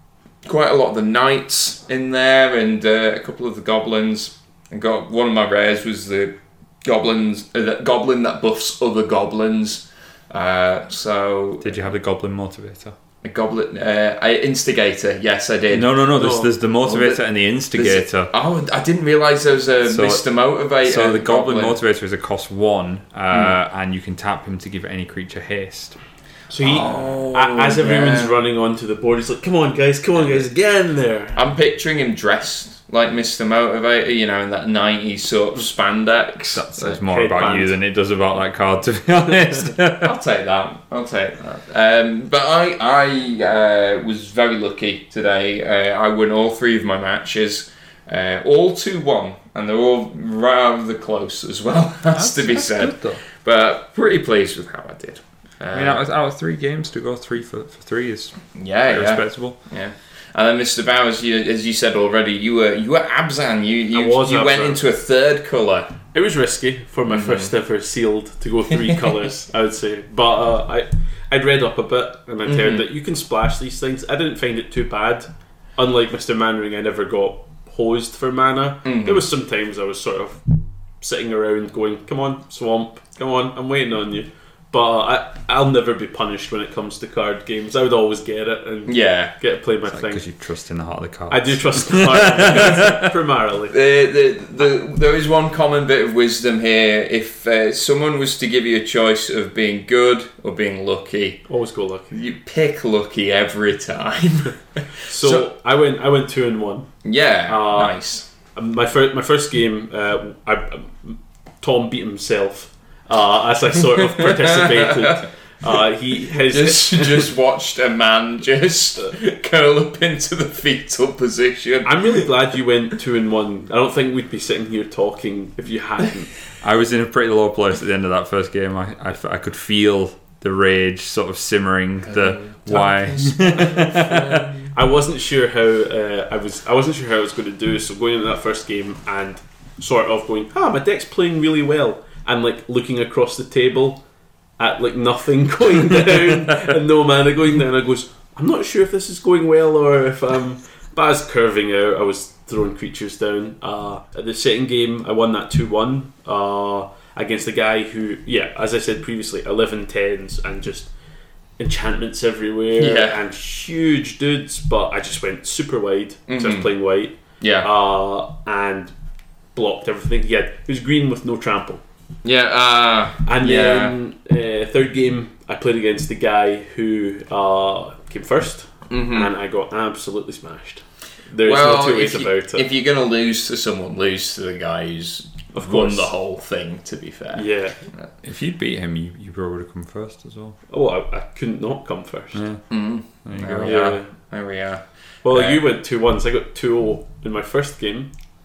quite a lot of the knights in there, and uh, a couple of the goblins. I got one of my rares was the goblins, uh, the goblin that buffs other goblins. Uh, so Did you have the Goblin Motivator? a goblet uh, I- instigator. Yes, I did. No, no, no. There's, No. there's the motivator and the There's- instigator. Oh, I didn't realise there was a So- Mr. Motivator. So the goblin motivator is a cost one, uh, Hmm. and you can tap him to give any creature haste. So he, Oh, a- as everyone's yeah. running onto the board, he's like, "Come on, guys! Come on, guys! Get in there!" I'm picturing him dressed like Mr. Motivator, you know, in that 90s sort of spandex. That says more about headband. you than it does about that card, to be honest. I'll take that. I'll take that. Um, but I, I uh, was very lucky today. Uh, I won all three of my matches, uh, all two one, and they're all rather close as well. Has to be said. But pretty pleased with how I did. Uh, I mean, out of, out of three games to go three for, for three is yeah, very yeah. respectable. Yeah. And then Mr. Bowers, you, as you said already, you were you were Abzan. You you, I was you went Abzan. into a third colour. It was risky for Mm-hmm. my first ever sealed to go three colours, I would say. But uh, I, I'd read up a bit and I'd Mm-hmm. heard that you can splash these things. I didn't find it too bad. Unlike Mister Mannering, I never got hosed for mana. Mm-hmm. There was some times I was sort of sitting around going, "Come on, swamp! Come on, I'm waiting on you." But uh, I, I'll never be punished when it comes to card games. I would always get it and Yeah. get to play my thing. Because you trust in the heart of the card. I do trust the heart primarily. The, the, the, there is one common bit of wisdom here. If uh, someone was to give you a choice of being good or being lucky, Always go lucky. you pick lucky every time. So, So- I went. I went two and one. yeah, Ah. nice. Um, My first. My first game. Uh, I, um, Tom beat himself uh, as I sort of participated. Uh, he his Just just watched a man just curl up into the fetal position. I'm really glad you went two and one. I don't think we'd be sitting here talking if you hadn't. I was in a pretty low place at the end of that first game. I, I f- I could feel the rage sort of simmering. The why? I wasn't sure how uh, I was. I wasn't sure how I was going to do. So going into that first game and sort of going, ah, my deck's playing really well, and like looking across the table at like nothing going down and no mana going down. I goes, I'm not sure if this is going well or if I'm. But I was curving out. I was throwing creatures down. Uh, at the second game, I won that two one uh, against a guy who, yeah, as I said previously, 11 tens and just enchantments everywhere Yeah. and huge dudes. But I just went super wide. So I was playing white Yeah, uh, and blocked everything. He had he was green with no trample. yeah, uh, And Yeah. then uh, third game, I played against the guy who uh, came 1st and I got absolutely smashed. There's Mm-hmm. well, no two ways if, you, about it. if you're gonna lose to someone, lose to the guy who's Of won course. the whole thing. To be fair, yeah. If you'd beat him, you, you probably would have come first as well. Oh, I, I couldn't not come first. Yeah. There you There go. we Yeah. are. There we are. Well, Yeah. you went 2 1, so I got 2 0 in my first game.